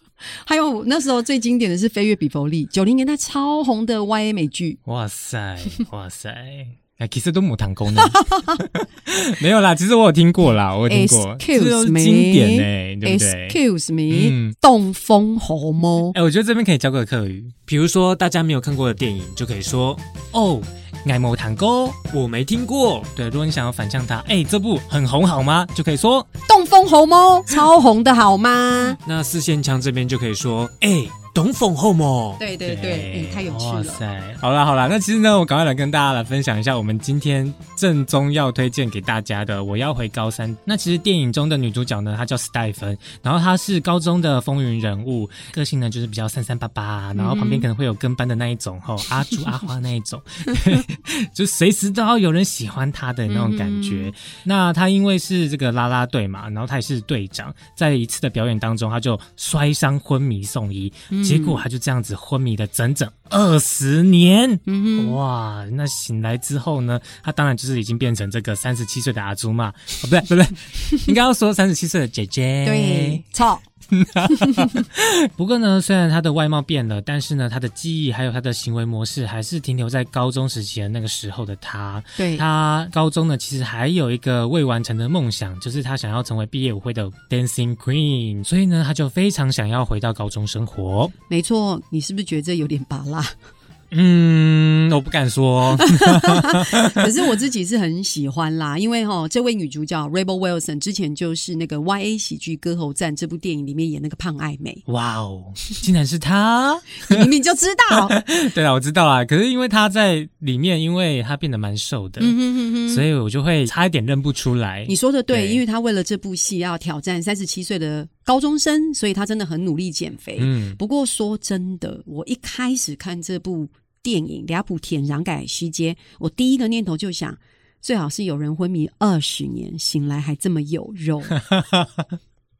还有那时候最经典的是《飞跃比佛利》，九零年代超红的 YA 美剧，哇塞 哇塞。哎，其实都没谈功呢，没有啦。其实我有听过啦，我有听 Excuse 过，这都是经典哎、对不对？ Excuse me，、嗯东风红猫。哎、我觉得这边可以教个课语，比如说大家没有看过的电影，就可以说哦，爱某坦沟，我没听过。对，如果你想要反向它，哎、这部很红好吗？就可以说。东风红猫超红的好吗？ 那四线腔这边就可以说，哎、懂粉后吗？对对对哎太有趣了哇塞，好啦好啦，那其实呢，我赶快来跟大家来分享一下我们今天正宗要推荐给大家的《我要回高三》。那其实电影中的女主角呢，她叫史黛芬，然后她是高中的风云人物，个性呢就是比较三三八八，然后旁嗯边可能会有跟班的那一种吼、阿朱阿花那一 种， 就随时都要有人喜欢她的那种感嗯觉。那她因为是这个啦啦队嘛，然后她也是队长，在一次的表演当中，她就摔伤昏迷送医，嗯结果她就这样子昏迷了整整二十年。嗯哼，哇，那醒来之后呢？她当然就是已经变成这个三十七岁的阿朱嘛，哦，不对 不对，应该要说三十七岁的姐姐。对，，操，不过呢，虽然他的外貌变了，但是呢，他的记忆还有他的行为模式还是停留在高中时期的那个时候的他。对，他高中呢，其实还有一个未完成的梦想，就是他想要成为毕业舞会的 dancing queen，所以呢，他就非常想要回到高中生活。没错，你是不是觉得这有点拔辣？嗯，我不敢说， 可是我自己是很喜欢啦，因为哈、这位女主角 Rebel Wilson 之前就是那个 Y A 喜剧《歌喉战》这部电影里面演那个胖爱美， 哇哦，竟然是他！你明明就知道， 对了，我知道啦，可是因为他在里面，因为他变得蛮瘦的，嗯哼哼哼。所以我就会差一点认不出来。你说的对，对因为她为了这部戏要挑战三十七岁的高中生，所以她真的很努力减肥。嗯，不过说真的，我一开始看这部。电影《俩普天然改西街》，我第一个念头就想，最好是有人昏迷二十年，醒来还这么有肉。